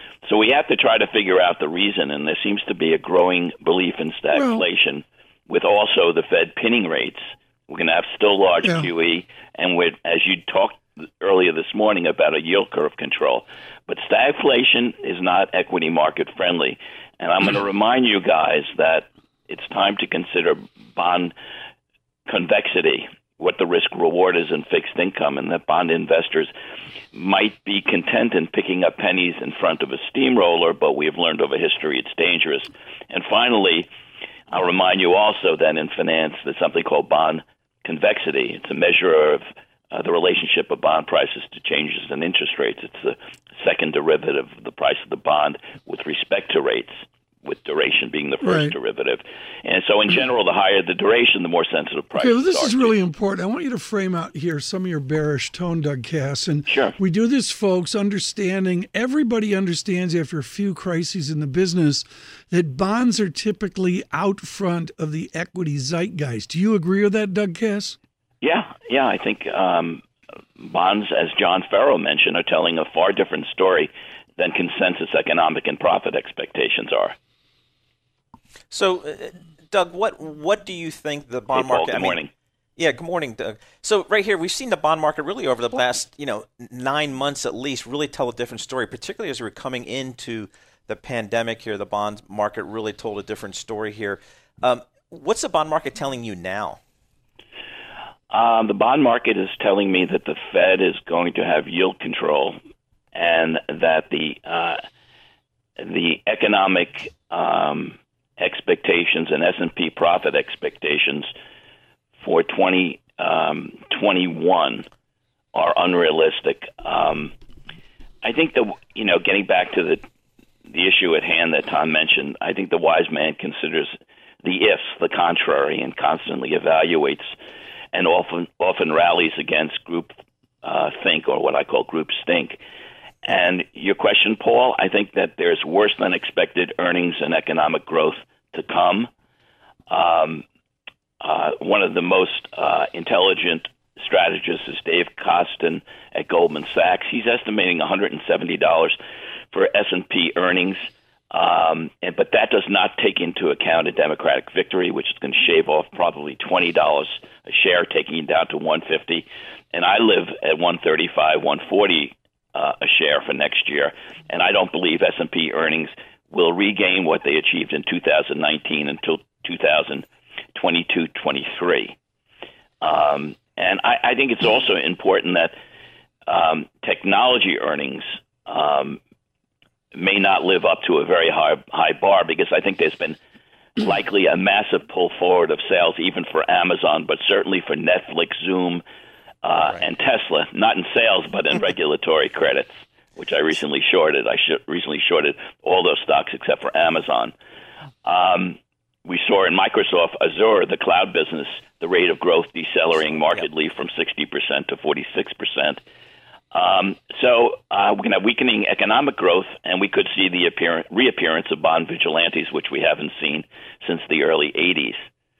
So we have to try to figure out the reason, and there seems to be a growing belief in stagflation with also the Fed pinning rates. We're going to have still large Yeah. QE, and with, as you talked earlier this morning about a yield curve control. But stagflation is not equity market friendly. And I'm going to remind you guys that it's time to consider bond convexity, what the risk reward is in fixed income, and that bond investors might be content in picking up pennies in front of a steamroller, but we have learned over history it's dangerous. And finally, I'll remind you also that in finance there's something called bond convexity. It's a measure of uh, the relationship of bond prices to changes in interest rates. It's the second derivative of the price of the bond with respect to rates, with duration being the first Right. derivative. And so, in general, the higher the duration, the more sensitive prices Okay, well, this are is really important. I want you to frame out here some of your bearish tone, Doug Kass. And Sure. we do this, folks, understanding everybody understands after a few crises in the business that bonds are typically out front of the equity zeitgeist. Do you agree with that, Doug Kass? Yeah, yeah. I think um, bonds, as John Ferro mentioned, are telling a far different story than consensus economic and profit expectations are. So, uh, Doug, what what do you think the bond Hey, Paul, market? good I mean, morning. yeah, good morning, Doug. So, right here, we've seen the bond market really over the last you know nine months at least really tell a different story. Particularly as we're coming into the pandemic here, the bond market really told a different story here. Um, what's the bond market telling you now? Um, the bond market is telling me that the Fed is going to have yield control, and that the uh, the economic um, expectations and S and P profit expectations for 2021 are unrealistic. Um, I think the you know getting back to the the issue at hand that Tom mentioned, I think the wise man considers the ifs, the contrary, and constantly evaluates and often often rallies against group uh, think or what I call group stink. And your question, Paul, I think that there's worse than expected earnings and economic growth to come. Um, uh, one of the most uh, intelligent strategists is Dave Kostin at Goldman Sachs. He's estimating $170 for S&P earnings. Um, and, but that does not take into account a Democratic victory, which is going to shave off probably twenty dollars a share, taking it down to one fifty. And I live at one thirty five, one forty uh, a share for next year, and I don't believe S and P earnings will regain what they achieved in 2019 until 2022, 23. Um, and I, I think it's also important that um, technology earnings um, may not live up to a very high high bar because I think there's been likely a massive pull forward of sales even for Amazon, but certainly for Netflix, Zoom, uh, and Tesla. Not in sales, but in regulatory credits, which I recently shorted. I sh- recently shorted all those stocks except for Amazon. Um, we saw in Microsoft Azure, the cloud business, the rate of growth decelerating markedly from 60% to 46%. Um, so uh, we're going to have weakening economic growth, and we could see the appearance, reappearance of bond vigilantes, which we haven't seen since the early 80s.